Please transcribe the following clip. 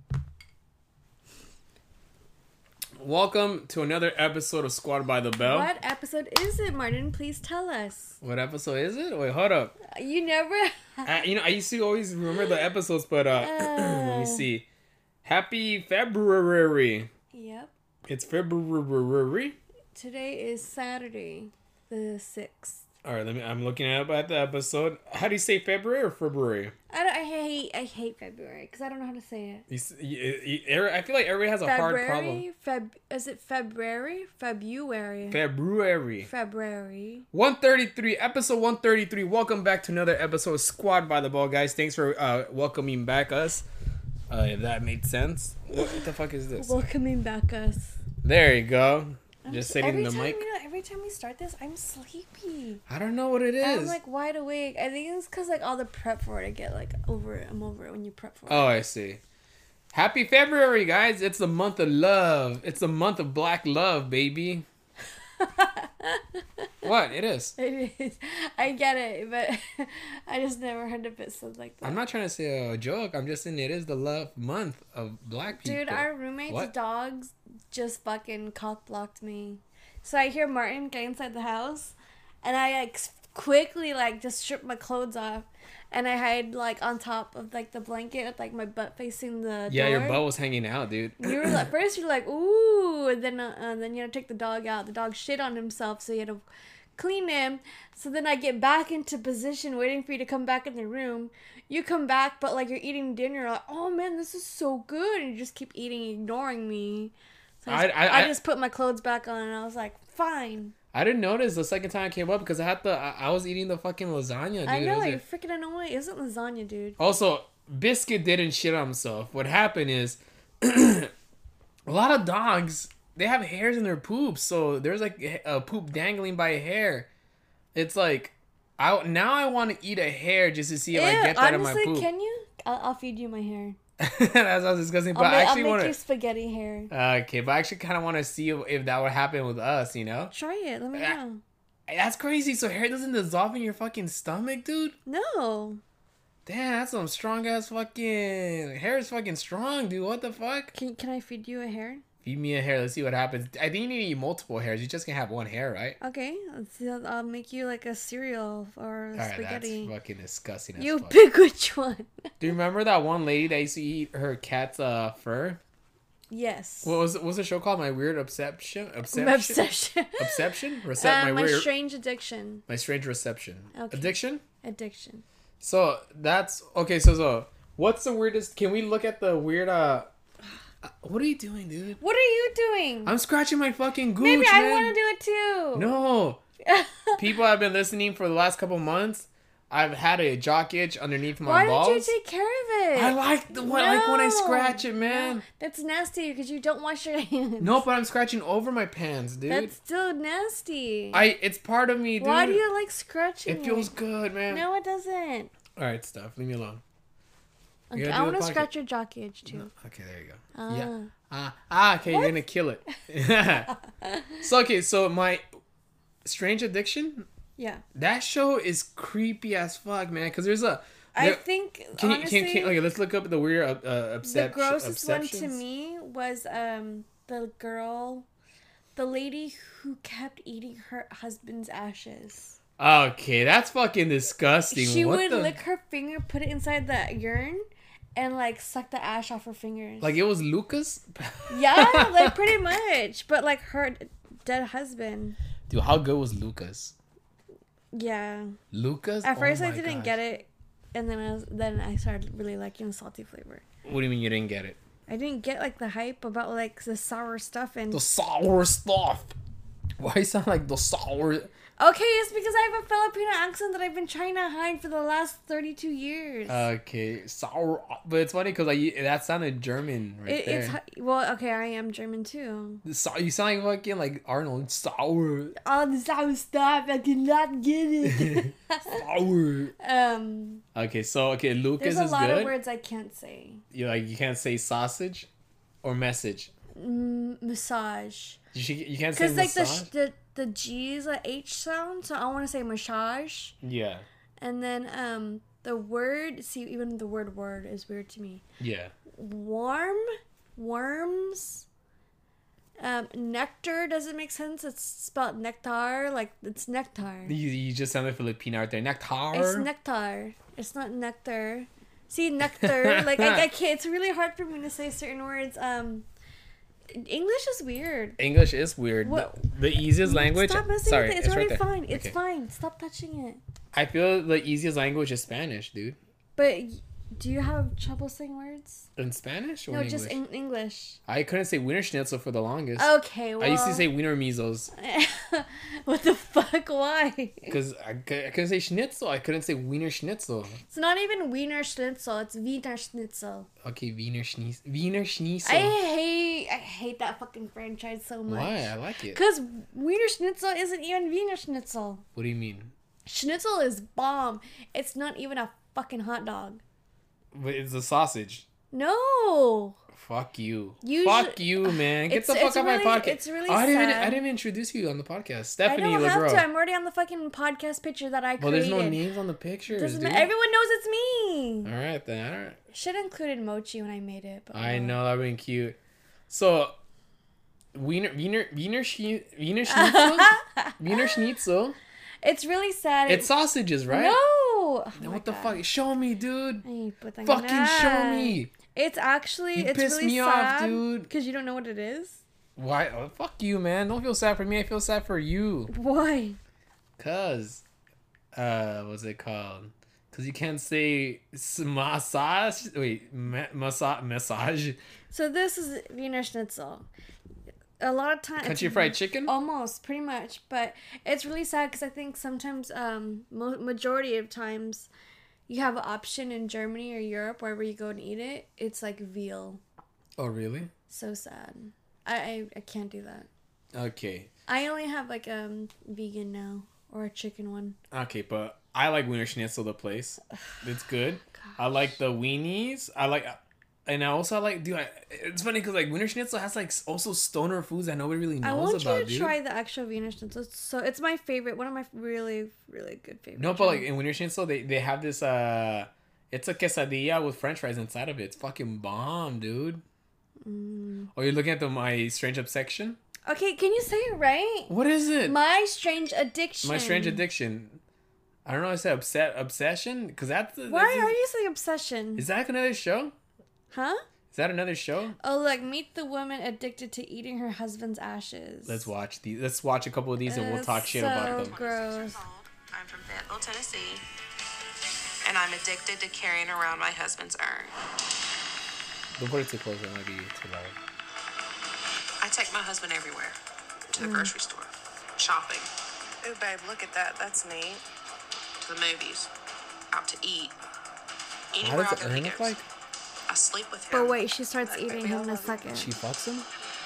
Welcome to another episode of Squad by the Bell. What episode is it, Martin? Please tell us. What episode is it? Wait, hold up. You never. I, you know, I used to always remember the episodes, but uh, let me Uh. see. Happy February. yep. It's February. Today is Saturday, the 6th. All right, let me. I'm looking up at the episode. How do you say February or February? I, don't, I hate I hate February because I don't know how to say it. You, s- you- you- every- I feel like everybody has a hard problem. February. Feb. Is it February? February. February. February. 133 episode 133 welcome back to another episode of squad by the ball guys thanks for uh welcoming back us uh if that made sense what the fuck is this Welcoming back us. there you go just sitting every in the time, mic You know, every time we start this, I'm sleepy. i don't know what it I'm is like wide awake. I think it's because like all the prep for it. I get like over it. I'm over it when you prep for it. oh i see happy february guys it's the month of love it's the month of black love baby what it is It is. I get it, but I just never heard of it said like that. i'm not trying to say a joke i'm just saying it is the love month of black people Dude, our roommate's What? dogs just fucking cock blocked me. So I hear Martin get inside the house, and I like s- quickly like just strip my clothes off, and I hide like on top of like the blanket with like my butt facing the yeah door. your butt was hanging out dude You were like first you're like ooh, and then uh, and then you know take the dog out. The dog shit on himself, so you had to clean him. So then I get back into position, waiting for you to come back in the room. You come back, but like you're eating dinner. You're like oh man, this is so good, and you just keep eating, ignoring me. So I, just, I- I, I- I- just put my clothes back on, and I was like fine. I didn't notice the second time I came up because I had the I, I was eating the fucking lasagna, dude. I It know was you're like- freaking annoying. Isn't lasagna, dude? also, biscuit didn't shit on himself. What happened is a lot of dogs they have hairs in their poops, so there's like a poop dangling by a hair. It's like I now I want to eat a hair just to see if I Ew, get that honestly, in my poop. can you? I'll, I'll feed you my hair. That sounds disgusting, I'll, but ma- I I'll actually make want you to. spaghetti hair. Okay, but I actually kind of want to see if, if that would happen with us, you know? Try it. Let me Ah. know. That's crazy. So hair doesn't dissolve in your fucking stomach, dude. No. Damn, that's some strong ass fucking hair is fucking strong, dude. What the fuck? Can can I feed you a hair? Feed me a hair. Let's see what happens. I think you need to eat multiple hairs. You just can have one hair, right? Okay, let's see, I'll, I'll make you like a cereal or All right, spaghetti. that's fucking disgusting. As you fuck. pick which one. Do you remember that one lady that used to eat her cat's uh, fur? yes. What was what was the show called? My weird obsession. Obsession. my obsession. Obsession. Recep- Uh, my, my weird. strange addiction. my strange reception. Okay. Addiction. Addiction. So that's okay. So so what's the weirdest? Can we look at the weird? uh uh, What are you doing, dude? What are you doing? I'm scratching my fucking gooch, Maybe I man. want to do it too. No, people have been listening for the last couple months. I've had a jock itch underneath my Why balls. don't you take care of it? I like the one, like when I No. scratch it, man. That's nasty because you don't wash your hands. No, but I'm scratching over my pants, dude. That's still nasty. I, it's part of me, dude. Why do you like scratching? It feels it? good, man. No, it doesn't. All right, stuff. Leave me alone. You Okay, gotta I do the want to pocket. scratch your jockey itch too. Okay, there you go. Yeah. Ah. Ah, ah okay, you're gonna kill it. so okay, so my strange addiction. Yeah. That show is creepy as fuck, man. Cause there's a. I there- think Can you, honestly, can, can, okay, let's look up the weird uh, uh, the obsep- grossest one to obsessions. me was um the girl, the lady who kept eating her husband's ashes. Okay, that's fucking disgusting. She what would the? lick her finger, put it inside the urn, and like suck the ash off her fingers. Like it was Lucas. yeah, like pretty much, but like her d- dead husband. Dude, how good was Lucas? Yeah. Lucas. At Oh first I my didn't gosh. get it, and then I was, then I started really liking the salty flavor. What do you mean you didn't get it? I didn't get like the hype about like the sour stuff and The sour stuff. Why you sound like the sour? Okay, it's because I have a Filipino accent that I've been trying to hide for the last 32 years. Oh, Okay, sour. But it's funny because like that sounded German right it, there. it's hi- well, okay, I am German too. The sou- you sound like fucking like Arnold. Sour, All Oh, this sour stuff, I cannot get it. sour. um, Okay, so okay, Lucas there's a is lot of good. words I can't say. You like you can't say sausage or message. Mm, massage, You, should- you can't say because like massage. the sh- the the G's a H sound, so I want to say massage. Yeah. And then um the word see even the word word is weird to me. Yeah. Warm, worms, um, nectar doesn't make sense. It's spelled nectar, like it's nectar. You, you just sounded Filipino out there. Nectar. It's nectar. It's not nectar. See nectar, like I, I can't. It's really hard for me to say certain words. Um, English is weird. English is weird. What- The, the easiest language. Stop messing Sorry, with it. It's, it's, already right there. fine. It's Okay. fine. Stop touching it. I feel the easiest language is Spanish, dude. But y- do you have trouble saying words? In Spanish or No, in just English? in English. I couldn't say Wiener Schnitzel for the longest. Okay. Well, I used to say Wiener measles what the fuck? Why? because I, cou- I couldn't say Schnitzel. I couldn't say Wiener Schnitzel. It's not even Wiener Schnitzel. It's Wiener Schnitzel. Okay, Wiener Schnies. Wiener I Schnitzel. hate. I hate that fucking franchise so much. Why? I like it. Cause Wiener Schnitzel isn't even Wiener Schnitzel. What do you mean? Schnitzel is bomb. It's not even a fucking hot dog. But it's a sausage. No. Fuck you. You Fuck should- you, man. Get It's- the fuck it's out really- my podcast. it's really I didn't. Even, sad. I didn't even introduce you on the podcast, I Stephanie don't have to. Legro. I'm already on the fucking podcast picture that I Well, there's created. no names on the pictures, Doesn't dude. matter. Everyone knows it's me. All right then. All right. Should have included mochi when I made it. But I whatever. know that'd been cute. So, Wiener Wiener Wiener Schnie, Wiener Schnitzel Wiener Schnitzel. It's really sad. It's sausages, right? No. Oh Then my what the God. fuck? Show me, dude. Ay, putang Fucking show ina. me. It's actually You it's pissed really me off, sad dude. Cause you don't know what it is. Why? Oh, fuck you, man. Don't feel sad for me. I feel sad for you. Why? Cause, uh, what's it called? Cause you can't say s- massage. Wait, ma- massage, massage. So this is Wiener Schnitzel. A lot of times, Country fried chicken. almost pretty much, but it's really sad because I think sometimes, um, mo- majority of times, you have an option in Germany or Europe wherever you go and eat it. It's like veal. Oh, really? So sad. I I, I can't do that. Okay. I only have like um vegan now or a chicken one. Okay, but I like Wiener Schnitzel the place. It's good. I like the weenies. I like, and I also like. Dude, I, it's funny because like Wiener Schnitzel has like s- also stoner foods that nobody really knows I want about, you to dude. try the actual Wiener Schnitzel. It's so it's my favorite, one of my really really good favorites. no, but like in Wiener Schnitzel, they they have this. uh It's a quesadilla with French fries inside of it. It's fucking bomb, dude. Mm. Oh, you're looking at the my strange obsession. okay, can you say it right? What is it? My, My strange addiction. strange addiction. I don't know. I said upset obsession because that's. the- Why that's- are you saying obsession? Is that another show? Huh? Is that another show? Oh, look, meet the woman addicted to eating her husband's ashes. Let's watch these. Let's watch a couple of these and we'll talk shit about so them. gross. I'm from Fayetteville, Tennessee, and I'm addicted to carrying around my husband's urn. Don't put it too close. It might be too loud. I take my husband everywhere to Mm. the grocery store, shopping. Ooh, babe, look at that. That's neat. To the movies, out to eat. How Anywhere does the I go, he urn look goes. like? I sleep with him. But wait, she starts eating him in a second. She fucks him?